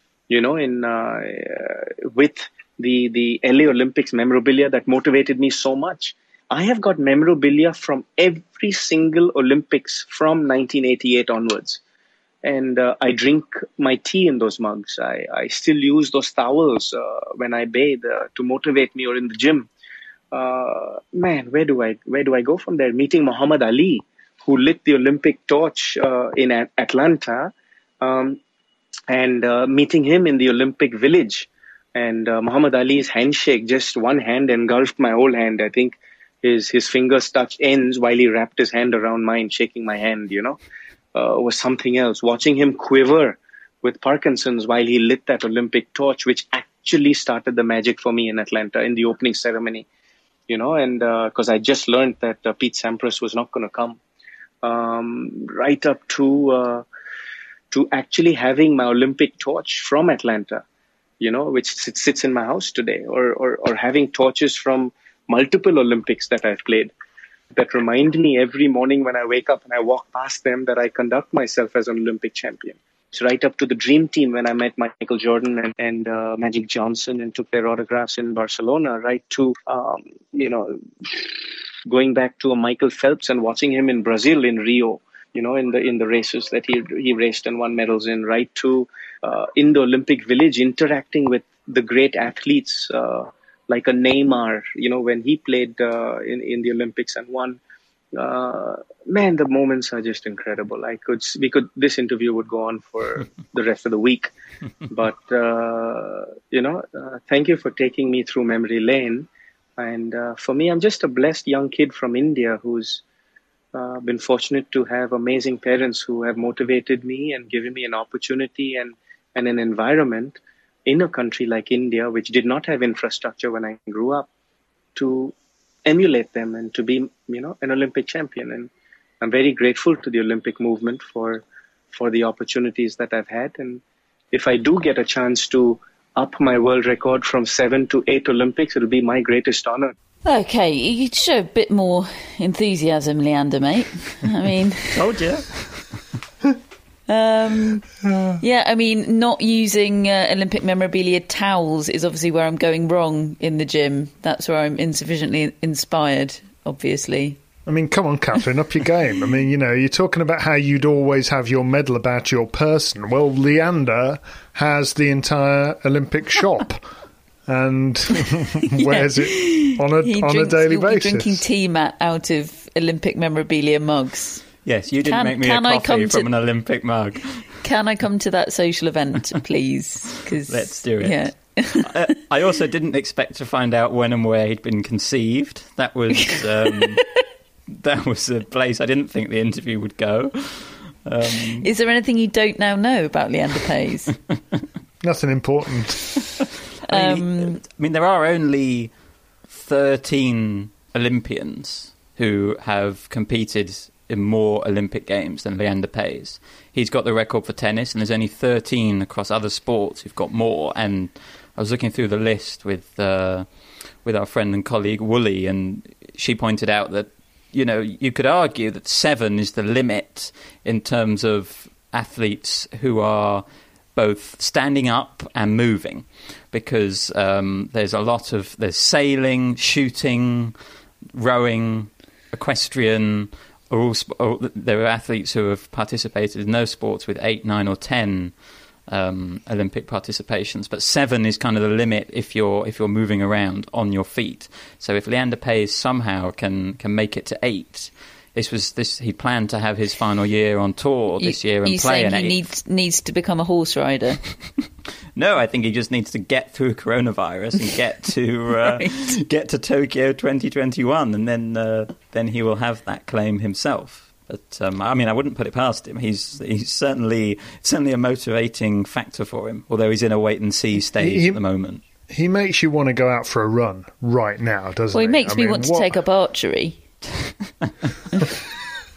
You know, in uh, uh, with the the LA Olympics memorabilia that motivated me so much. I have got memorabilia from every single Olympics from 1988 onwards. And uh, I drink my tea in those mugs. I, I still use those towels uh, when I bathe uh, to motivate me or in the gym. Uh, man, where do I where do I go from there? Meeting Muhammad Ali, who lit the Olympic torch uh, in At- Atlanta, um, and uh, meeting him in the Olympic Village, and uh, Muhammad Ali's handshake, just one hand engulfed my whole hand. I think his his fingers touched ends while he wrapped his hand around mine, shaking my hand. You know, uh, was something else. Watching him quiver with Parkinson's while he lit that Olympic torch, which actually started the magic for me in Atlanta in the opening ceremony. You know, and because I just learned that uh, Pete Sampras was not going to come, um, right up to uh, to actually having my Olympic torch from Atlanta, you know, which sits, in my house today, or, or or having torches from multiple Olympics that I've played that remind me every morning when I wake up and I walk past them that I conduct myself as an Olympic champion. It's right up to the dream team when I met Michael Jordan and, and uh, Magic Johnson and took their autographs in Barcelona, right to, um, you know, going back to a Michael Phelps and watching him in Brazil in Rio, you know, in the in the races that he he raced and won medals in, right to uh, in the Olympic Village interacting with the great athletes uh, like a Neymar, you know, when he played uh, in in the Olympics and won. Uh, man, the moments are just incredible. I could we could this interview would go on for the rest of the week, but uh, you know, uh, thank you for taking me through memory lane. And uh, for me, I'm just a blessed young kid from India who's uh, been fortunate to have amazing parents who have motivated me and given me an opportunity and, and an environment in a country like India, which did not have infrastructure when I grew up, to emulate them and to be, you know, an Olympic champion. And I'm very grateful to the Olympic movement for for the opportunities that I've had. And if I do get a chance to up my world record from seven to eight Olympics, it'll be my greatest honor. Okay, you could show a bit more enthusiasm, Leander, mate. I mean, told you. Um, yeah, I mean, not using uh, Olympic memorabilia towels is obviously where I'm going wrong in the gym. That's where I'm insufficiently inspired, obviously. I mean, come on, Catherine, up your game. I mean, you know, you're talking about how you'd always have your medal about your person. Well, Leander has the entire Olympic shop and wears it on a He on drinks- a daily he'll be basis. drinking tea mat out of Olympic memorabilia mugs. Yes, you didn't Can- make me can a I coffee come to- from an Olympic mug. Can I come to that social event, please? 'Cause- Let's do it. Yeah. I, I also didn't expect to find out when and where he'd been conceived. That was um, that was a place I didn't think the interview would go. Um, Is there anything you don't now know about Leander Paes? Nothing important. I mean, I mean, there are only 13 Olympians who have competed in more Olympic Games than Leander Paes. He's got the record for tennis, and there's only 13 across other sports who've got more. And I was looking through the list with uh, with our friend and colleague Wooly, and she pointed out that you know you could argue that seven is the limit in terms of athletes who are both standing up and moving because um, there's a lot of there's sailing, shooting, rowing, equestrian. Are all, there are athletes who have participated in those sports with eight, nine, or ten um, Olympic participations, but seven is kind of the limit if you're if you're moving around on your feet. So if Leander Paes somehow can can make it to eight, this was this he planned to have his final year on tour this year and you play an he eight. needs needs to become a horse rider? No, I think he just needs to get through coronavirus and get to uh, get to Tokyo 2021, and then uh, then he will have that claim himself. But um, I mean, I wouldn't put it past him. He's he's certainly certainly a motivating factor for him. Although he's in a wait and see stage He- at the moment. he makes you want to go out for a run right now, doesn't Well, he? Well, he makes I me mean, want to take up archery.